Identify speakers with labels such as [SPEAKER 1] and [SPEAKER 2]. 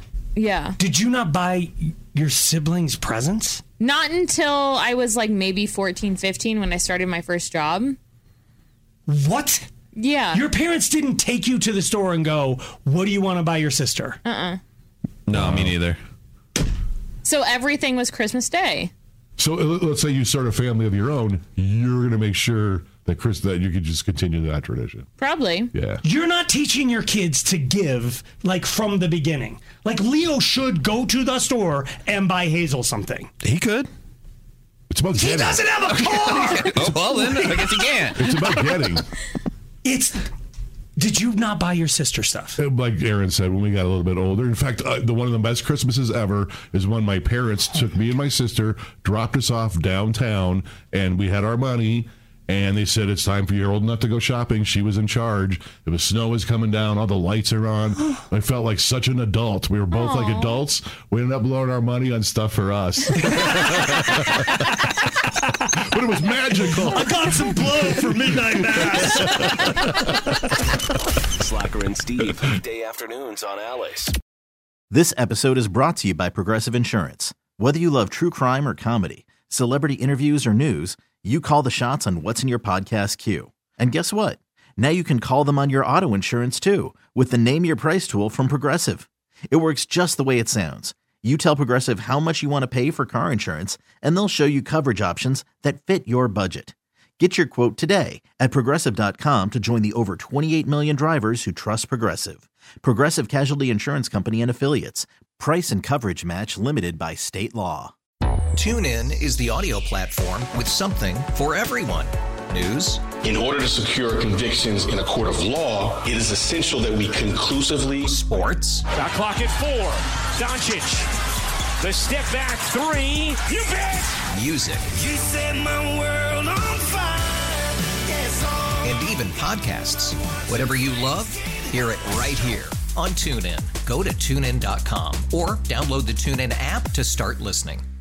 [SPEAKER 1] Yeah.
[SPEAKER 2] Did you not buy your siblings presents?
[SPEAKER 1] Not until I was like maybe 14, 15 when I started my first job.
[SPEAKER 2] What?
[SPEAKER 1] Yeah.
[SPEAKER 2] Your parents didn't take you to the store and go, "What do you want to buy your sister?"
[SPEAKER 3] No, me neither.
[SPEAKER 1] so everything was Christmas Day.
[SPEAKER 4] So uh, let's say you start a family of your own, you're going to make sure that Chris that you can just continue that tradition.
[SPEAKER 1] Probably.
[SPEAKER 4] Yeah.
[SPEAKER 2] You're not teaching your kids to give like from the beginning. Like Leo should go to the store and buy Hazel something.
[SPEAKER 3] He could.
[SPEAKER 4] It's about
[SPEAKER 2] He
[SPEAKER 4] getting.
[SPEAKER 2] doesn't have a car.
[SPEAKER 3] Oh well, then I guess he can't.
[SPEAKER 4] It's about getting.
[SPEAKER 2] it's. Did you not buy your sister stuff?
[SPEAKER 4] And Like Aaron said, when we got a little bit older. In fact, uh, the one of the best Christmases ever is when my parents took me and my sister, dropped us off downtown, and we had our money. And they said it's time for you're old enough to go shopping. She was in charge. It was snow was coming down. All the lights are on. I felt like such an adult. We were both like adults. We ended up blowing our money on stuff for us, but it was magical.
[SPEAKER 2] I got some blow for midnight mass.
[SPEAKER 5] Slacker and Steve. Weekday afternoons on Alice.
[SPEAKER 6] This episode is brought to you by Progressive Insurance. Whether you love true crime or comedy, celebrity interviews or news, you call the shots on what's in your podcast queue. And guess what? Now you can call them on your auto insurance too with the Name Your Price tool from Progressive. It works just the way it sounds. You tell Progressive how much you want to pay for car insurance, and they'll show you coverage options that fit your budget. Get your quote today at progressive.com to join the over 28 million drivers who trust Progressive. Progressive Casualty Insurance Company and Affiliates. Price and coverage match limited by state law.
[SPEAKER 7] TuneIn is the audio platform with something for everyone. News,
[SPEAKER 8] In order to secure convictions in a court of law, it is essential that we conclusively
[SPEAKER 7] sports,
[SPEAKER 9] The clock at four. Doncic. The step back three.
[SPEAKER 10] You bet.
[SPEAKER 7] music,
[SPEAKER 10] You set my world on fire. Yes, all.
[SPEAKER 7] and even podcasts. Whatever you love, hear it right here on TuneIn. Go to tunein.com or download the TuneIn app to start listening.